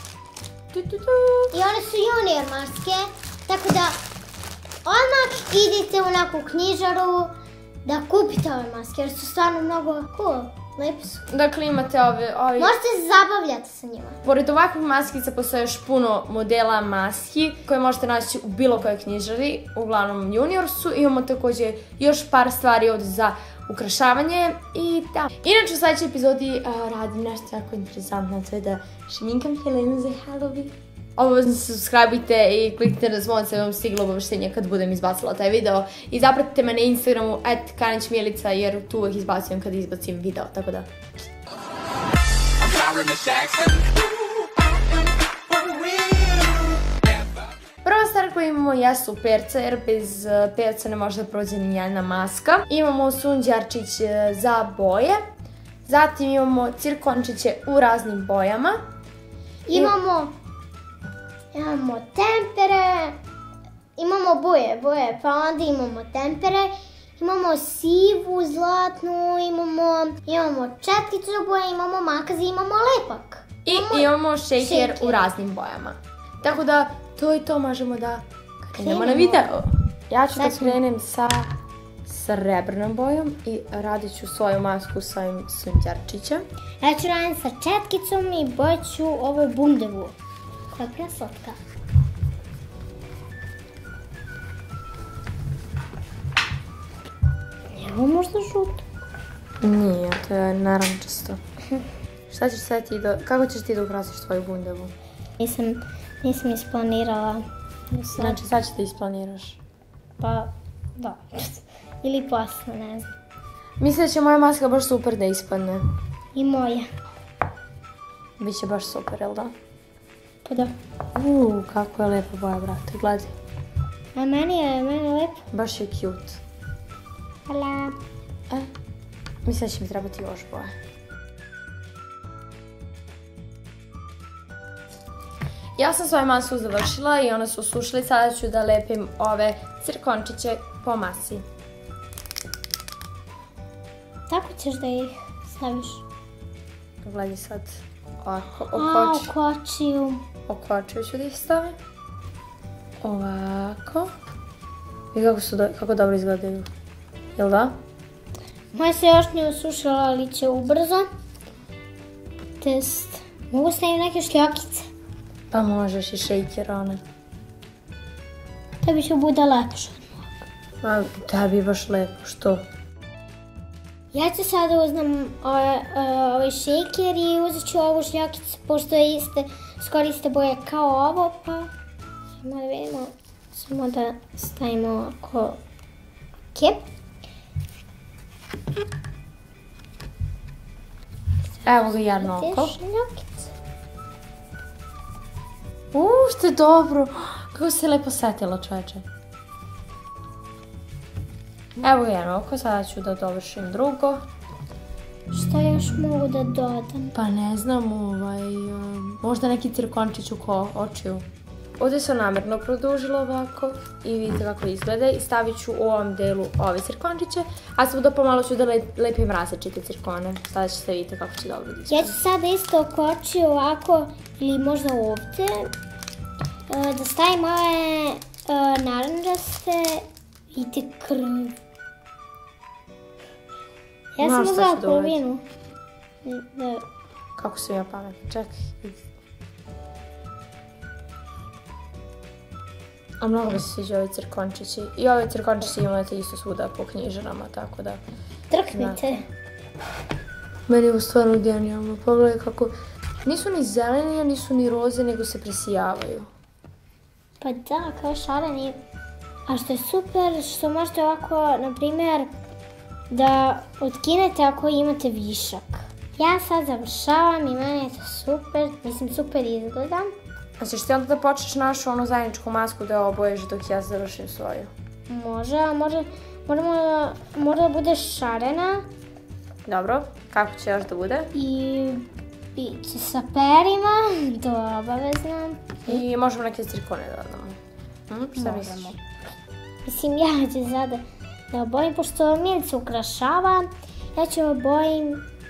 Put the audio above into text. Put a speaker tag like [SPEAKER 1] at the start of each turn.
[SPEAKER 1] Tu, tu, tu.
[SPEAKER 2] I one su junior maske, tako da odmah idite u neku knjižaru da kupite ove maske jer su stvarno mnogo cool. Lepi su.
[SPEAKER 1] Dakle imate ove, ovi...
[SPEAKER 2] Možete se zabavljati sa njima.
[SPEAKER 1] Pored ovakvih maskica postoje još puno modela maski koje možete naći u bilo kojoj knjižari, uglavnom juniorsu. Imamo također još par stvari od za ukrašavanje i da. Inače u sljedećoj epizodi a, radim nešto jako interesantno, to je da šminkam Helenu za Halloween. Obavezno se subscribeite i kliknite na zvonce da vam stiglo obavštenje kad budem izbacila taj video. I zapratite me na Instagramu kanićmilica jer tu uvijek izbacujem kad izbacim video, tako da. Prva stvar koju imamo jesu perce, jer bez e, perca ne može da prođe ni jedna maska. Imamo sunđarčić e, za boje. Zatim imamo cirkončiće u raznim bojama.
[SPEAKER 2] Imamo, imamo tempere, imamo boje, boje, pa onda imamo tempere, imamo sivu, zlatnu, imamo, imamo četkicu boje, imamo makazi, imamo lepak.
[SPEAKER 1] I imamo šeker u raznim bojama. Tako da, to i to možemo da krenemo na video. Ja ću da
[SPEAKER 2] Sad ćemo-
[SPEAKER 1] krenem sa srebrnom bojom i radit ću svoju masku sa ovim sunđarčićem.
[SPEAKER 2] Ja ću radim sa četkicom i bojat ću ovu bundevu. Je preslatka. Evo možda žuto.
[SPEAKER 1] Nije, to je narančasto. Šta ćeš sad ti do... Kako ćeš ti da ukrasiš svoju bundevu?
[SPEAKER 2] Nisam, nisam isplanirala.
[SPEAKER 1] Znači sad ćeš da isplaniraš.
[SPEAKER 2] pa, da. Ili posle, ne znam.
[SPEAKER 1] Mislim da će moja maska baš super da ispadne.
[SPEAKER 2] I moja.
[SPEAKER 1] Biće baš super, jel da?
[SPEAKER 2] Pa da.
[SPEAKER 1] Uuu, kako je lepa boja, brate, gledaj.
[SPEAKER 2] A meni je, meni je lepo.
[SPEAKER 1] Baš je cute.
[SPEAKER 2] Hvala.
[SPEAKER 1] E, mislim da će mi trebati još boje. Ja sam svoju masku završila i one su sušile. Sada ću da lepim ove cirkončiće po masi.
[SPEAKER 2] Tako ćeš da ih staviš.
[SPEAKER 1] Gledaj sad. Ovako,
[SPEAKER 2] A,
[SPEAKER 1] okoči.
[SPEAKER 2] u kočiju.
[SPEAKER 1] Okočiju ću da ih stavim. Ovako. I kako, su do- kako dobro izgledaju. Jel da?
[SPEAKER 2] Moja se još nije osušila, ali će ubrzo. Test. Mogu staviti neke šljokice.
[SPEAKER 1] Pa možeš i šejker one.
[SPEAKER 2] Da bi će bude lepše.
[SPEAKER 1] A, da bi baš lepo, što?
[SPEAKER 2] Ja ću sada uzmem ovaj, šeker i uzet ću ovu šljokicu, pošto je iste, skoro iste boje kao ovo, pa samo da vidimo, samo da stavimo ovako kep.
[SPEAKER 1] Evo ga jedno oko. Uuu, što je dobro. Kako se lepo setila čoveče. Evo jedno oko, sada ću da dovršim drugo.
[SPEAKER 2] Šta još mogu da dodam?
[SPEAKER 1] Pa ne znam, ovaj, um, možda neki cirkončić oko očiju. Ovdje sam namjerno produžila ovako i vidite kako izgleda i stavit ću u ovom delu ove cirkončiće, a svuda pomalo ću da le- lepim različite cirkone. Sada ćete vidjeti kako će dobro
[SPEAKER 2] Ja ću sada isto okoči ovako ili možda ovdje e, da stavim ove e, naranđaste i te krv. Ja sam uzela polovinu. Da,
[SPEAKER 1] Kako sam ja pametna, čekaj. A mnogo mi se sviđa ovi cirkončići. I ove cirkončići imate isto svuda po knjižarama, tako da...
[SPEAKER 2] trknite.
[SPEAKER 1] Meni je ovo stvarno genijalno. Pogledaj kako... Nisu ni zeleni, a nisu ni roze, nego se presijavaju.
[SPEAKER 2] Pa da, kao šareni. A što je super, što možete ovako, na primjer, da otkinete ako imate višak. Ja sad završavam i meni je to super, mislim super izgleda.
[SPEAKER 1] Hoćeš ti onda da počneš našu onu zajedničku masku da oboješ dok ja završim svoju?
[SPEAKER 2] Može, a može, moramo, mora da bude šarena
[SPEAKER 1] Dobro, kako će još da bude?
[SPEAKER 2] i bit će sa perima, to je obavezno.
[SPEAKER 1] I možemo neke silikone da dodamo. Hm, šta misliš?
[SPEAKER 2] Mislim, ja ću sada da obojim, pošto Milica ukrašava, ja ću obojim